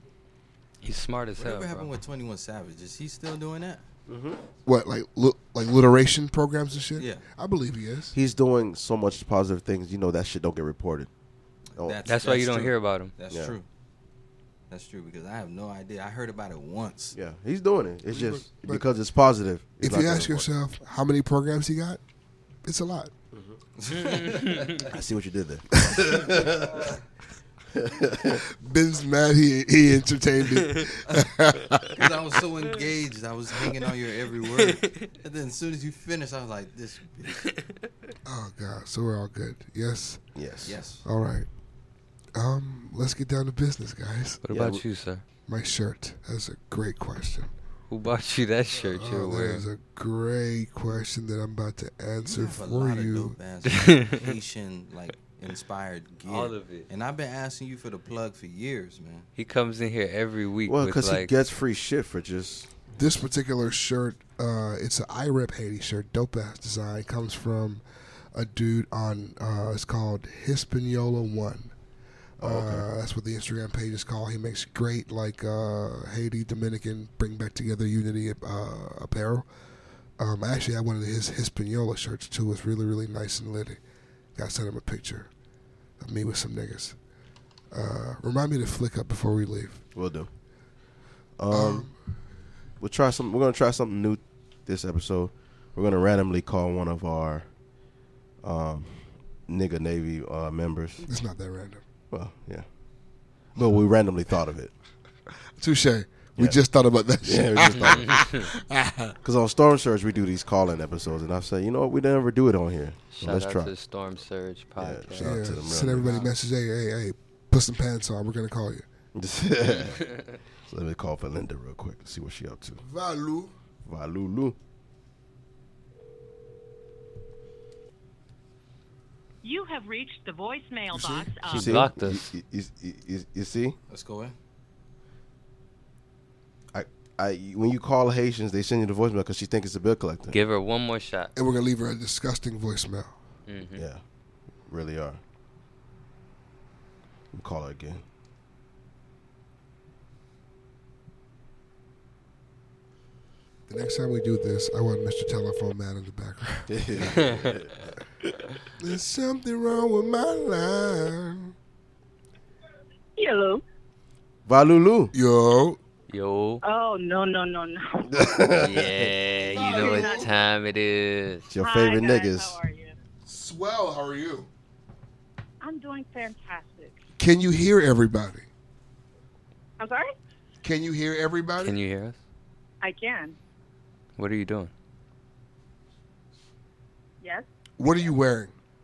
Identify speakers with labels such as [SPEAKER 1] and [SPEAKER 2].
[SPEAKER 1] He's smart as hell.
[SPEAKER 2] Whatever happened
[SPEAKER 1] bro.
[SPEAKER 2] with Twenty One Savage? Is he still doing that?
[SPEAKER 3] What, like li- like literation programs and shit?
[SPEAKER 2] Yeah.
[SPEAKER 3] I believe he is.
[SPEAKER 4] He's doing so much positive things. You know that shit don't get reported. Oh,
[SPEAKER 1] That's, why you don't
[SPEAKER 2] true.
[SPEAKER 1] hear about him.
[SPEAKER 2] That's
[SPEAKER 4] Yeah.
[SPEAKER 2] true. That's true because I have no idea. I heard about it once.
[SPEAKER 4] yeah. He's doing it. It's
[SPEAKER 3] But-
[SPEAKER 4] just
[SPEAKER 3] but-
[SPEAKER 4] because it's positive. it's
[SPEAKER 3] if
[SPEAKER 4] not
[SPEAKER 3] you
[SPEAKER 4] gonna
[SPEAKER 3] ask
[SPEAKER 4] report.
[SPEAKER 3] yourself how many programs he got, it's a lot.
[SPEAKER 1] Mm-hmm.
[SPEAKER 4] I see what you did there.
[SPEAKER 3] Ben's mad he, he entertained it.
[SPEAKER 2] 'Cause I was so engaged, I was hanging on your every word. And then as soon as you finished, I was like, "This, bitch.
[SPEAKER 3] oh God, so we're all good. Yes.
[SPEAKER 4] Yes.
[SPEAKER 2] yes,
[SPEAKER 3] All right. Um, let's get down to business, guys.
[SPEAKER 1] What
[SPEAKER 4] Yeah,
[SPEAKER 1] about
[SPEAKER 4] we-
[SPEAKER 1] you, sir?
[SPEAKER 3] My shirt. That's a great question.
[SPEAKER 1] Who bought you that shirt you're
[SPEAKER 3] Oh, that is
[SPEAKER 1] wearing?
[SPEAKER 3] a great question that I'm about to answer
[SPEAKER 2] you have
[SPEAKER 3] for
[SPEAKER 2] a lot
[SPEAKER 3] you.
[SPEAKER 2] of dope ass like, Haitian like inspired gear.
[SPEAKER 1] All of it.
[SPEAKER 2] And I've been asking you for the plug for years, man.
[SPEAKER 1] He comes in here every week
[SPEAKER 4] Well,
[SPEAKER 1] with
[SPEAKER 4] because he
[SPEAKER 1] like
[SPEAKER 4] gets free shit for just
[SPEAKER 3] This particular shirt, uh, it's an I Rep Haiti shirt. Dope ass design comes from a dude on. Uh, it's called Hispaniola One. Uh, that's what the Instagram page is called. He makes great like uh, Haiti Dominican bring back together unity uh, apparel. Um, actually, I wanted his Hispaniola shirts too. It's really really nice and litty. Got sent him a picture of me with some niggas. Uh, remind me to flick up before we leave.
[SPEAKER 4] We'll do. Um, we'll try some. We're gonna try something new this episode. We're gonna randomly call one of our um, nigga navy uh, members.
[SPEAKER 3] It's not that random.
[SPEAKER 4] Well, yeah, but we randomly thought of it.
[SPEAKER 3] Touche. We
[SPEAKER 4] Yeah.
[SPEAKER 3] just thought about that shit.
[SPEAKER 4] Yeah, because on Storm Surge we do these call-in episodes, and I say, you know what, we never do it on here. So
[SPEAKER 1] shout
[SPEAKER 4] let's
[SPEAKER 1] out
[SPEAKER 4] try.
[SPEAKER 1] to Storm Surge
[SPEAKER 4] Yeah,
[SPEAKER 1] podcast.
[SPEAKER 4] shout out to
[SPEAKER 3] Yeah,
[SPEAKER 4] them
[SPEAKER 3] send
[SPEAKER 4] real
[SPEAKER 3] everybody a message. Hey, hey, hey, put some pants on. We're gonna call you.
[SPEAKER 4] niggas. so let me call Belinda real quick to see what she up to.
[SPEAKER 3] Valu.
[SPEAKER 4] Valulu.
[SPEAKER 5] You have reached the voicemail box
[SPEAKER 4] You
[SPEAKER 5] of
[SPEAKER 4] see?
[SPEAKER 1] blocked
[SPEAKER 4] You-
[SPEAKER 1] us.
[SPEAKER 4] you- you- you- you- you see?
[SPEAKER 2] Let's go in.
[SPEAKER 4] I, I, when you call Haitians, they send you the voicemail because she think it's a bill collector.
[SPEAKER 1] Give her one more shot.
[SPEAKER 3] And we're gonna leave her a disgusting voicemail.
[SPEAKER 4] Mm-hmm. yeah, really are. We call her again.
[SPEAKER 3] The next time we do this, I want Mr. Telephone Man in the background. There's something wrong with my line.
[SPEAKER 5] Hello.
[SPEAKER 4] Valulu.
[SPEAKER 3] Yo.
[SPEAKER 1] Yo.
[SPEAKER 5] Oh no no no no.
[SPEAKER 1] yeah, you know what time it is.
[SPEAKER 4] It's your favorite niggas.
[SPEAKER 3] Swell, how are you?
[SPEAKER 5] I'm doing fantastic.
[SPEAKER 3] Can you hear everybody?
[SPEAKER 5] I'm sorry.
[SPEAKER 3] Can you hear everybody?
[SPEAKER 1] Can you hear us?
[SPEAKER 5] I can.
[SPEAKER 1] What are you doing?
[SPEAKER 5] Yes.
[SPEAKER 3] What are you wearing?